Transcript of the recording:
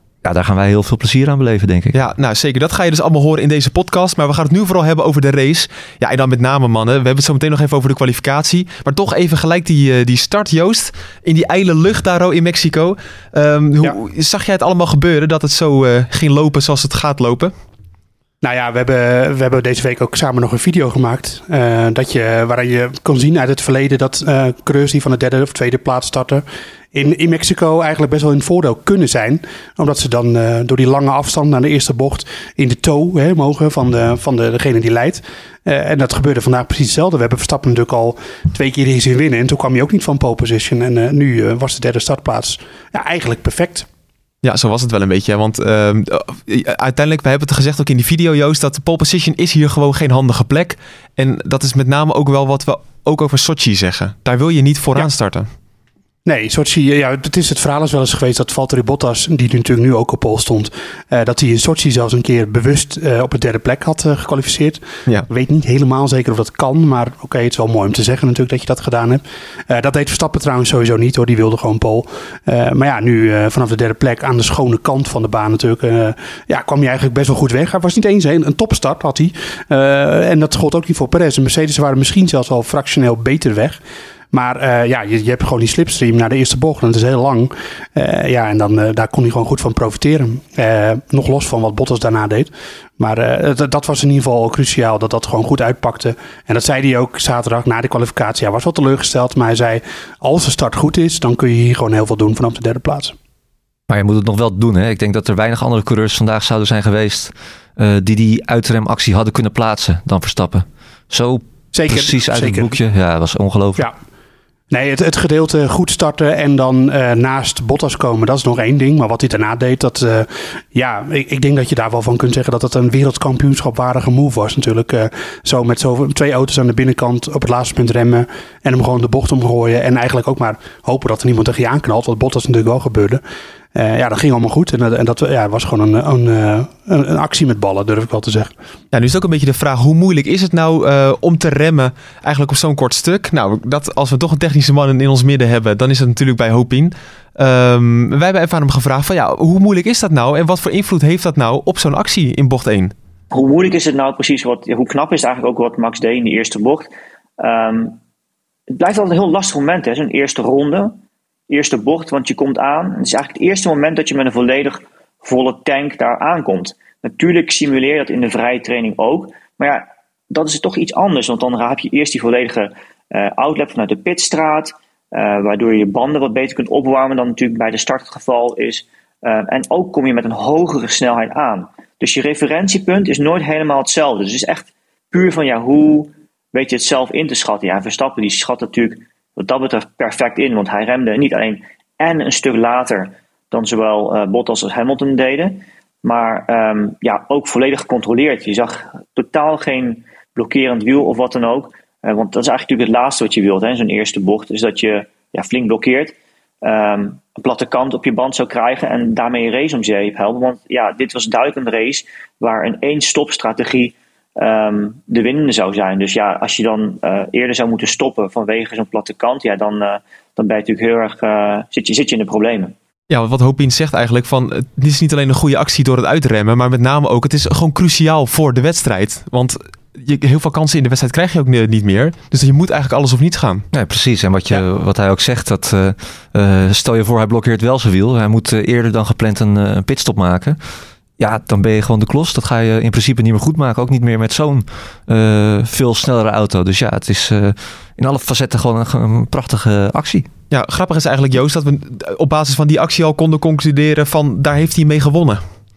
Ja, daar gaan wij heel veel plezier aan beleven, denk ik. Ja, nou zeker. Dat ga je dus allemaal horen in deze podcast. Maar we gaan het nu vooral hebben over de race. Ja, en dan met name mannen. We hebben het zo meteen nog even over de kwalificatie. Maar toch even gelijk die, die start, Joost. In die ijle lucht daar in Mexico. Um, hoe, ja. Zag jij het allemaal gebeuren dat het zo ging lopen zoals het gaat lopen? Nou ja, we hebben, we hebben deze week ook samen nog een video gemaakt. Uh, dat je, waarin je kon zien uit het verleden dat uh, coureurs die van de derde of tweede plaats starten. In, in Mexico eigenlijk best wel in voordeel kunnen zijn. Omdat ze dan uh, door die lange afstand naar de eerste bocht in de toe hè, mogen van, de, van de, degene die leidt. en dat gebeurde vandaag precies hetzelfde. We hebben Verstappen natuurlijk al twee keer hier zien winnen. En toen kwam hij ook niet van pole position. En nu was de derde startplaats ja, eigenlijk perfect. Ja, zo was het wel een beetje. Want uh, uiteindelijk, we hebben het gezegd ook in die video, Joost, dat de pole position is hier gewoon geen handige plek. En dat is met name ook wel wat we ook over Sochi zeggen. Daar wil je niet vooraan ja. starten. Nee, Sochi, ja, het is het verhaal is wel eens geweest dat Valtteri Bottas, die natuurlijk nu ook op pol stond, uh, dat hij in Sochi zelfs een keer bewust uh, op de derde plek had uh, gekwalificeerd. Ja. Ik weet niet helemaal zeker of dat kan, maar oké, okay, het is wel mooi om te zeggen natuurlijk dat je dat gedaan hebt. dat deed Verstappen trouwens sowieso niet hoor, die wilde gewoon pol. maar ja, nu vanaf de derde plek aan de schone kant van de baan natuurlijk, ja, kwam hij eigenlijk best wel goed weg. Hij was niet eens een, een topstart had hij. en dat gold ook niet voor Perez. De Mercedes waren misschien zelfs al fractioneel beter weg. Maar uh, ja, je, je, hebt gewoon die slipstream naar de eerste bocht. En dat is heel lang. Uh, ja, en dan, uh, daar kon hij gewoon goed van profiteren. nog los van wat Bottas daarna deed. Maar dat, dat was in ieder geval cruciaal. Dat dat gewoon goed uitpakte. En dat zei hij ook zaterdag na de kwalificatie. Hij was wel teleurgesteld. Maar hij zei, als de start goed is, dan kun je hier gewoon heel veel doen vanaf de derde plaats. Maar je moet het nog wel doen. Hè? Ik denk dat er weinig andere coureurs vandaag zouden zijn geweest... die die uitremactie hadden kunnen plaatsen dan Verstappen. Zo Zeker, precies uit zeker. het boekje. Ja, dat was ongelooflijk. Ja. Nee, het, het gedeelte goed starten en dan uh, naast Bottas komen, dat is nog één ding. Maar wat hij daarna deed, dat, uh, ja, ik, ik, denk dat je daar wel van kunt zeggen dat het een wereldkampioenschapwaardige move was natuurlijk. Uh, zo met zo, twee auto's aan de binnenkant op het laatste punt remmen en hem gewoon de bocht omgooien. En eigenlijk ook maar hopen dat er niemand tegen je aanknalt, wat Bottas natuurlijk wel gebeurde. Uh, ja, dat ging allemaal goed. En, en dat ja, was gewoon een, een, een, een, actie met ballen, durf ik wel te zeggen. Ja, nu is het ook een beetje de vraag: hoe moeilijk is het nou uh, om te remmen eigenlijk op zo'n kort stuk? Nou, dat, als we toch een technische man in ons midden hebben, dan is het natuurlijk bij Hopin. Um, wij hebben even aan hem gevraagd: van ja, hoe moeilijk is dat nou en wat voor invloed heeft dat nou op zo'n actie in bocht 1? Hoe moeilijk is het nou precies? Wat, hoe knap is het eigenlijk ook wat Max deed in de eerste bocht? Um, het blijft altijd een heel lastig moment, zo'n eerste ronde eerste bocht, want je komt aan. Het is eigenlijk het eerste moment dat je met een volledig volle tank daar aankomt. Natuurlijk simuleer je dat in de vrije training ook. Maar ja, dat is toch iets anders. Want dan heb je eerst die volledige uh, outlet vanuit de pitstraat. Uh, waardoor je je banden wat beter kunt opwarmen dan natuurlijk bij de start het geval is. Uh, en ook kom je met een hogere snelheid aan. Dus je referentiepunt is nooit helemaal hetzelfde. Dus het is echt puur van ja, hoe weet je het zelf in te schatten. Ja, Verstappen die schat natuurlijk wat dat betreft perfect in. Want hij remde niet alleen en een stuk later dan zowel uh, Bottas als Hamilton deden. Maar um, ja, ook volledig gecontroleerd. Je zag totaal geen blokkerend wiel of wat dan ook. Uh, want dat is eigenlijk natuurlijk het laatste wat je wilt, zo'n eerste bocht. Is dat je ja, flink blokkeert. Um, een platte kant op je band zou krijgen en daarmee een race om zeep helpen. Want ja, dit was een race waar een één-stop-strategie um, de winnende zou zijn. Dus ja, als je dan uh, eerder zou moeten stoppen vanwege zo'n platte kant, ja, dan, uh, dan ben je natuurlijk heel erg, uh, zit, je, zit je in de problemen. Ja, wat Hopin zegt eigenlijk van, het is niet alleen een goede actie door het uitremmen, maar met name ook, het is gewoon cruciaal voor de wedstrijd. Want je, heel veel kansen in de wedstrijd krijg je ook niet meer. Dus je moet eigenlijk alles of niet gaan. Nee, precies. En wat, je, ja. wat hij ook zegt, dat uh, stel je voor hij blokkeert wel zijn wiel. Hij moet eerder dan gepland een, een pitstop maken ja, dan ben je gewoon de klos. Dat ga je in principe niet meer goed maken. Ook niet meer met zo'n uh, veel snellere auto. Dus ja, het is uh, in alle facetten gewoon een, een, prachtige actie. Ja, grappig is eigenlijk Joost dat we op basis van die actie al konden concluderen van daar heeft hij mee gewonnen.